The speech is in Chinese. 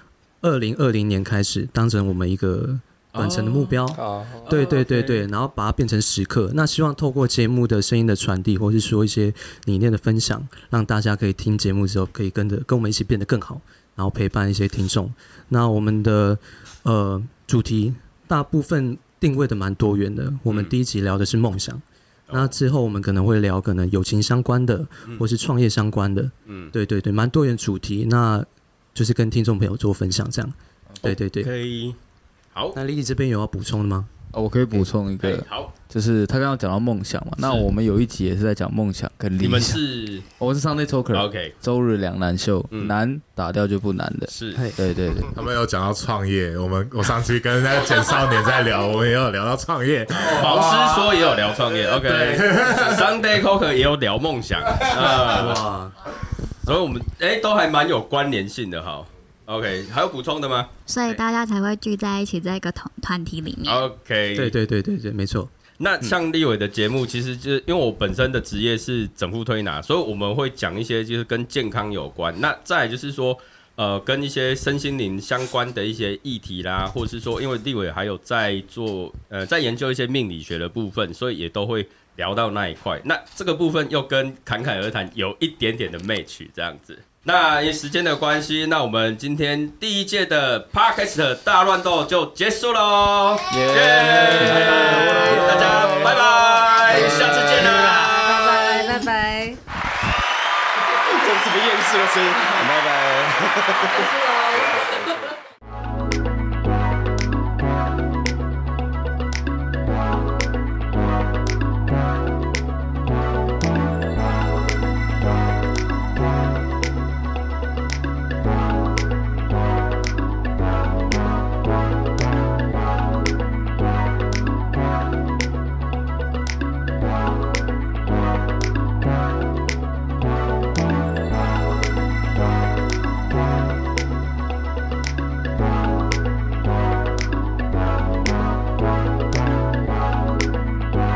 二零二零年开始当成我们一个短程的目标。啊，对对对对，然后把它变成时刻。那希望透过节目的声音的传递，或是说一些理念的分享，让大家可以听节目之后，可以跟着跟我们一起变得更好，然后陪伴一些听众。那我们的呃主题大部分定位的蛮多元的。我们嗯第一集聊的是梦想，那之后我们可能会聊可能友情相关的，或是创业相关的。嗯，对对对，蛮多元主题。那就是跟听众朋友做分享这样。对对对。可以。好，那丽丽这边有要补充的吗？哦我可以补充一哎个，好，就是他刚刚讲到梦想嘛，那我们有一集也是在讲梦想跟你理们想。是我是 Sunday Talker， OK，周日两难秀，嗯难打掉就不难的。是嘿对对对，他们有讲到创业，我们我上次跟那个简少年在聊，我们也有聊到创业。老哦师说也有聊创业，OK，Sunday Coker 也有聊梦想啊，哇，所以我们哎、都还蛮有关联性的哈。OK，还有补充的吗所以大家才会聚在一起，在一个团团体里面。 ？OK，对对对对对，没错。那像立伟的节目，其实就是因为我本身的职业是整副推拿，所以我们会讲一些就是跟健康有关。那再来就是说，呃，跟一些身心灵相关的一些议题啦，或者是说，因为立伟还有在做呃在研究一些命理学的部分，所以也都会聊到那一块。那这个部分又跟侃侃而谈有一点点的 match 这样子。那因为时间的关系，那我们今天第一届的 Podcast 大乱斗就结束喽。耶耶！大家拜拜，下次见啦！拜拜拜拜。这是什么厌世的声音？拜拜。